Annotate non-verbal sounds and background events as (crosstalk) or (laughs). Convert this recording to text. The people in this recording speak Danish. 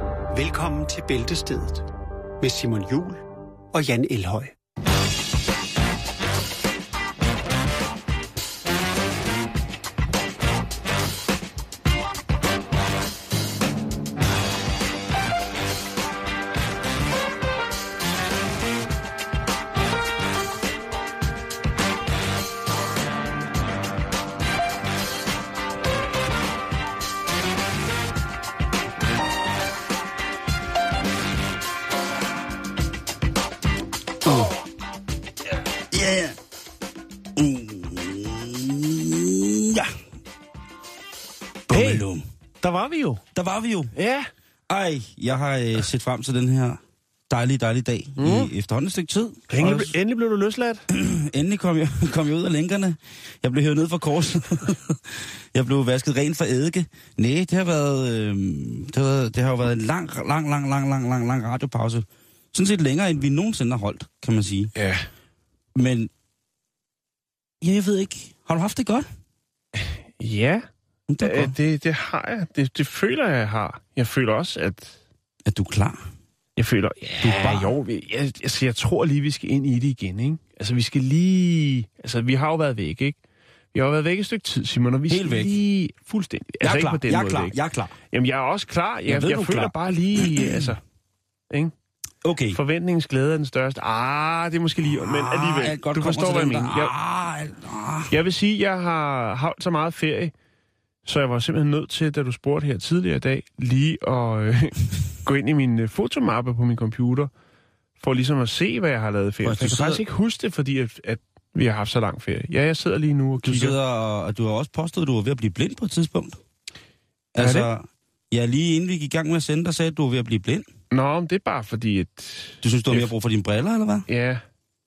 Velkommen til Bæltestedet med Simon Jul og Jan Elhøj. Der var vi jo. Ja. Ej, jeg har øh, set frem til den her dejlige, dejlige dag mm. i efterhånden et stykke tid. Endelig, ble, endelig blev du løsladt. endelig kom jeg, (laughs) kom jeg ud af lænkerne. Jeg blev hævet ned fra korset. (laughs) jeg blev vasket rent for eddike. Nej, det har været, øh, det har, været, det har jo været en lang, lang, lang, lang, lang, lang, lang radiopause. Sådan set længere, end vi nogensinde har holdt, kan man sige. Ja. Men, ja, jeg ved ikke. Har du haft det godt? Ja. Det, Øh, det, det har jeg. Det, det føler jeg, jeg har. Jeg føler også, at... Er du klar? Jeg føler... Ja, du er bare... jo. vi- Jeg, altså, jeg tror lige, vi skal ind i det igen, ikke? Altså, vi skal lige... Altså, vi har jo været væk, ikke? Vi har jo været væk et stykke tid, Simon, og vi Helt skal væk. lige... Fuldstændig. Jeg altså, er ikke klar. på den Jeg er måde klar. væk. Jeg er klar. Jamen, jeg er også klar. Jeg, jeg, ved, jeg du er føler klar. bare (clears throat) lige... altså, ikke? Okay. Forventningens glæde er den største. Ah, det er måske lige... Men alligevel, Ah, jeg godt du kommer forstår, til hvad jeg den mener. der. Jeg, Ah, ah. Jeg vil sige, at jeg har holdt så meget ferie, så jeg var simpelthen nødt til, da du spurgte her tidligere i dag, lige at øh, (laughs) gå ind i min øh, fotomappe på min computer, for ligesom at se, hvad jeg har lavet i ferie. Prøv, Jeg du kan sidder- faktisk ikke huske det, fordi at, at vi har haft så lang ferie. Ja, jeg sidder lige nu og Du kigger. sidder og, og du har også påstået, at du var ved at blive blind på et tidspunkt. Altså, ja, lige inden vi gik i gang med at sende, der sagde du, at du var ved at blive blind. Nå, men det er bare fordi, at... Du synes, du har Ja. mere brug for dine briller, eller hvad? Ja,